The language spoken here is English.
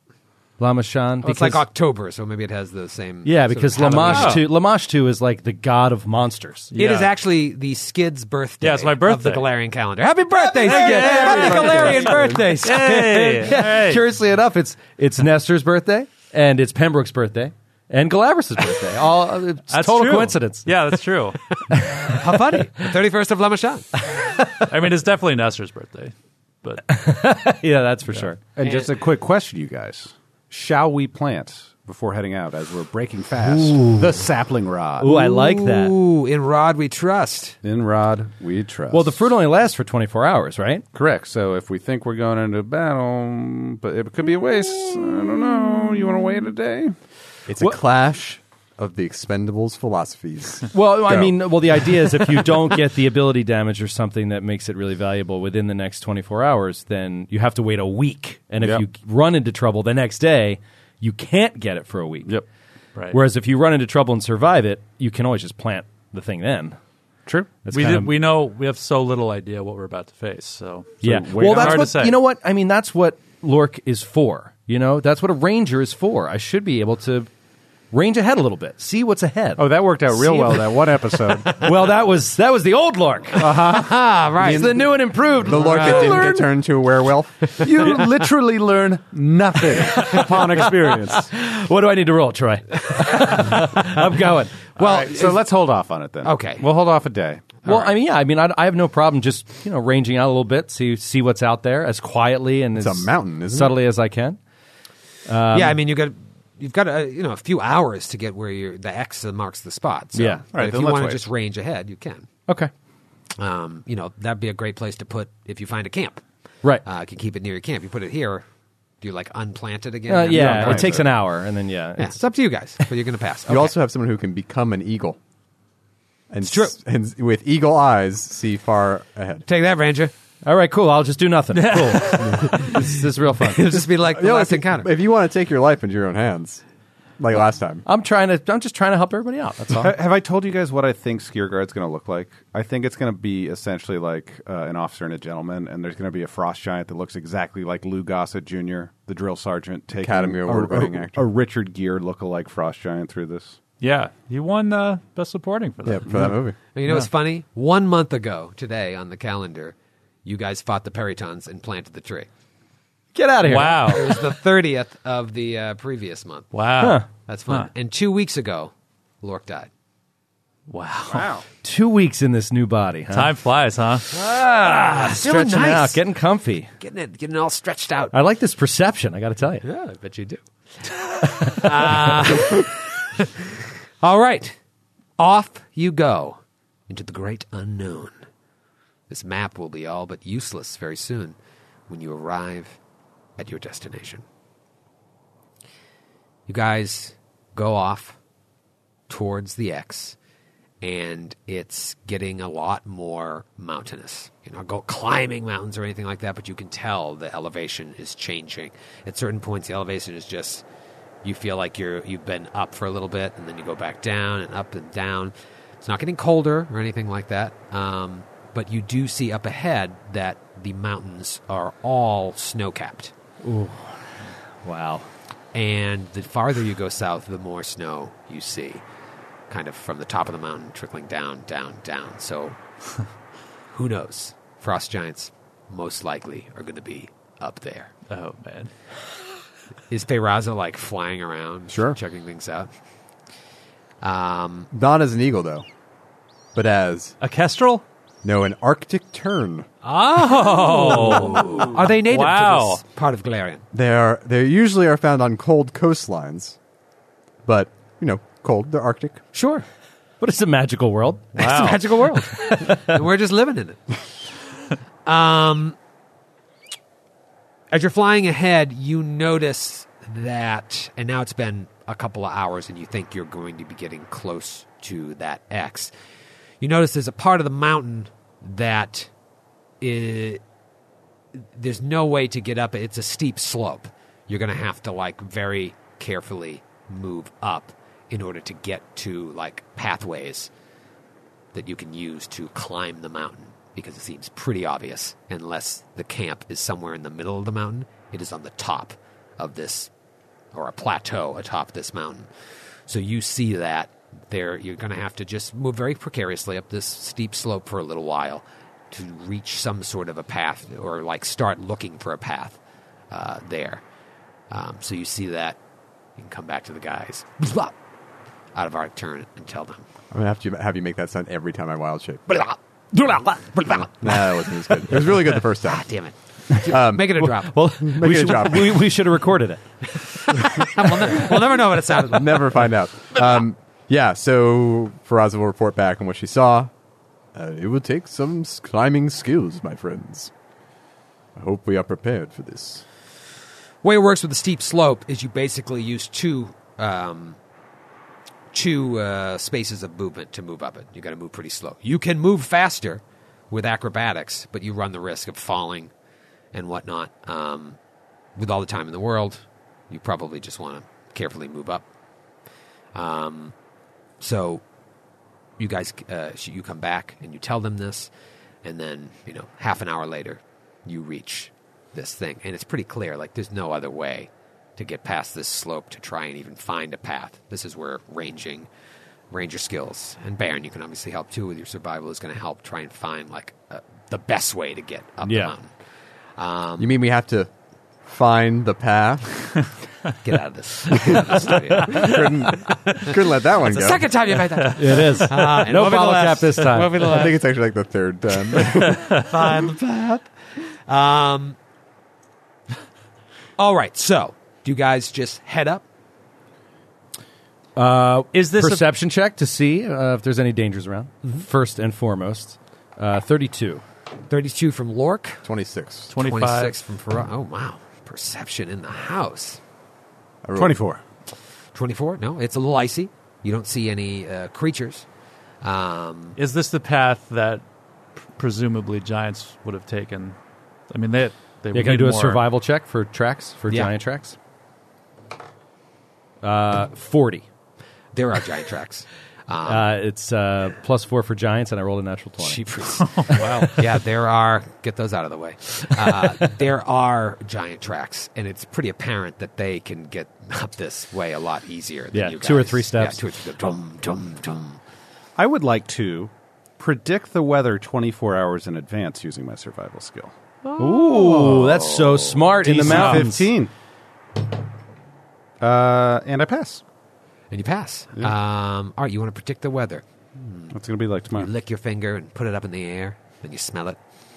Lamashan. Well, it's like October, so maybe it has the same. sort Yeah, of because Halloween. Lamash too. Lamash too is like the god of monsters. It is Yeah. actually the Skid's birthday. Yeah, it's my Of the birthday. Galarian calendar. Happy birthday, Skid! Happy birthday. Galarian birthday, Skid! Curiously enough, it's it's Nestor's birthday and it's Pembroke's birthday and Galabras' birthday. All uh, it's That's total true. coincidence. Yeah, that's true. How funny. The 31st of Lamashan. I mean, it's definitely Nestor's birthday, but yeah, that's for sure. And just a quick question, you guys: Shall we plant before heading out as we're breaking fast? The sapling rod. Ooh, I like that. Ooh, in Rod we trust. In rod, we trust. Well, the fruit only lasts for 24 hours, right? correct. So if we think we're going into battle, but it could be a waste. I don't know. You want to wait a day? It's a clash of the Expendables philosophies. Well, I Go. mean, well, the idea is if you don't get the ability damage or something that makes it really valuable within the next 24 hours, then you have to wait a week. And if Yep. you run into trouble the next day, you can't get it for a week. Yep. right. Whereas if you run into trouble and survive it, you can always just plant the thing then. True. That's we kind did, of- we know we have so little idea what we're about to face. So yeah. wait Well, on- that's Hard to what say. you know. What I mean, that's what Lork is for. You know, that's what a ranger is for. I should be able to range ahead a little bit, see what's ahead. Oh, that worked out real well that one episode. well, that was Uh-huh. that was the old Lork. All right. It's the new and improved. the Lord that didn't get turned to a werewolf. you literally learn nothing upon experience. What do I need to roll, Troy? I'm going. Well, so let's hold off on it then. Okay. We'll hold off a day. Well, I mean, yeah, I mean, I, I have no problem just you know ranging out a little bit, see see what's out there as quietly and It's as a mountain, isn't it? subtly as I can. yeah, I mean, you got you've got a, you know a few hours to get where your the X marks the spot. So, Yeah. All but right, if then you let's want to wait. just range ahead, you can. Okay, Um, you know that'd be a great place to put if you find a camp. right. Uh, you can keep it near your camp. You put it here. Do you like unplant it again? Uh, You don't yeah, know. it takes an hour, and then yeah, Yeah, it's- it's up to you guys. But you're gonna pass. You Okay. also have someone who can become an eagle. And, true. s- and s- with eagle eyes, see far ahead. take that, Ranger. All right, cool. I'll just do nothing. Cool. this, this is real fun. It'll just be like the Yeah, last if, encounter. if you want to take your life into your own hands, like last time, I'm trying to. I'm just trying to help everybody out. That's all. Ha- Have I told you guys what I think Skiergard's going to look like? I think it's going to be essentially like uh, an officer and a gentleman, and there's going to be a frost giant that looks exactly like Lou Gossett Jr., the drill sergeant, taking Academy a- Award-winning a, actor. a Richard Gere lookalike frost giant through this. yeah, he won uh, best supporting for yeah, that. for that movie. you know what's funny? One month ago today on the calendar, you guys fought the Peritons and planted the tree. Get out of here. It Wow, was the 30th of the uh, previous month. wow. That's fun. Huh. And two weeks ago, Lork died. Wow. Wow. Two weeks in this new body, huh? Time flies, huh? Stretching Feeling nice. out, getting comfy. getting it, getting it all stretched out. I like this perception, I got to tell you. Yeah, I bet you do. Uh, all right. Off you go into the great unknown. This map will be all but useless very soon when you arrive at your destination. You guys go off towards the X, and it's getting a lot more mountainous. You know, go climbing mountains or anything like that, but you can tell the elevation is changing. At certain points, the elevation is just you feel like you're you've been up for a little bit, and then you go back down and up and down. It's not getting colder or anything like that, um, but you do see up ahead that the mountains are all snow capped Wow. and the farther you go south, the more snow you see, kind of from the top of the mountain trickling down, down, down. So, who knows? Frost giants most likely are going to be up there. Oh man. Is Peyraza like flying around, Sure. checking things out? Um, Not as an eagle, though, but as A kestrel? no an Arctic tern. are they native Wow. to this part of Galarian? They are they usually are found on cold coastlines, but you know, cold. They're Arctic. Sure, But it's a magical world. it's a magical world, and we're just living in it. Um, as you're flying ahead, you notice that, and now it's been a couple of hours, and you think you're going to be getting close to that X. You notice there's a part of the mountain that i there's no way to get up. It's a steep slope. You're going to have to like very carefully move up in order to get to like pathways that you can use to climb the mountain because it seems pretty obvious unless the camp is somewhere in the middle of the mountain it is on the top of this or a plateau atop this mountain so you see that there you're going to have to just move very precariously up this steep slope for a little while to reach some sort of a path or like start looking for a path uh, there um, so you see that you can come back to the guys out of our turn and tell them I'm gonna have to have you make that sound every time I wild shape. Blah, blah, blah, blah. Nah, that wasn't as good. It was really good the first time. Ah, damn it. Make it a drop. Well, we it a should, drop. we, we should have recorded it. we'll, ne- we'll never know what it sounded like. Never find out. Um, yeah, so Faraz will report back on what she saw. Uh, it would take some s- climbing skills, my friends. I hope we are prepared for this. way it works with the steep slope is you basically use two um, two uh, spaces of movement to move up it. You got to move pretty slow. You can move faster with acrobatics, but you run the risk of falling and whatnot. Um, with all the time in the world, you probably just want to carefully move up. Um, so you guys, uh, sh- you come back and you tell them this, and then you know, half an hour later, you reach this thing, and it's pretty clear. Like there's no other way to get past this slope to try and even find a path. This is where ranging, ranger skills, and Baron, you can obviously help too with your survival is going to help try and find like uh, the best way to get up Yeah. the mountain. Um, You mean we have to find the path? Get out of this. Get out of this studio. couldn't, couldn't let that one the go. second time you've made that. It is. Uh, and no we'll be the bottle cap last. this time. I think it's actually like the third time. Um, all right, so do you guys just head up? Uh, Is this a- perception check to see uh, if there's any dangers around? First and foremost, uh, thirty-two. 32 from Lork, 26. 25. 26 from Ferrari. Oh, wow. Perception in the house. I rolled 24. 24? No, it's a little icy. You don't see any uh, creatures. Um, Is this the path that presumably giants would have taken? I mean, they they Yeah, would can I need do a more. survival check for tracks for Yeah. giant tracks? Uh, Forty. there are giant tracks. Um, Uh, it's uh, plus four for giants, and I rolled a natural twenty. Jeepers. wow. Yeah, there are. Get those out of the way. Uh, there are giant tracks, and it's pretty apparent that they can get up this way a lot easier. Than Yeah, you two or guys. three steps. Yeah, two or three. Dum dum dum. I would like to predict the weather 24 hours in advance using my survival skill. Ooh, that's so smart in the DC mountains. 15. Uh, and I pass. Uh, And you pass. Um, all right, you want to predict the weather? Hmm. What's it going to be like tomorrow? You lick your finger and put it up in the air, and you smell it.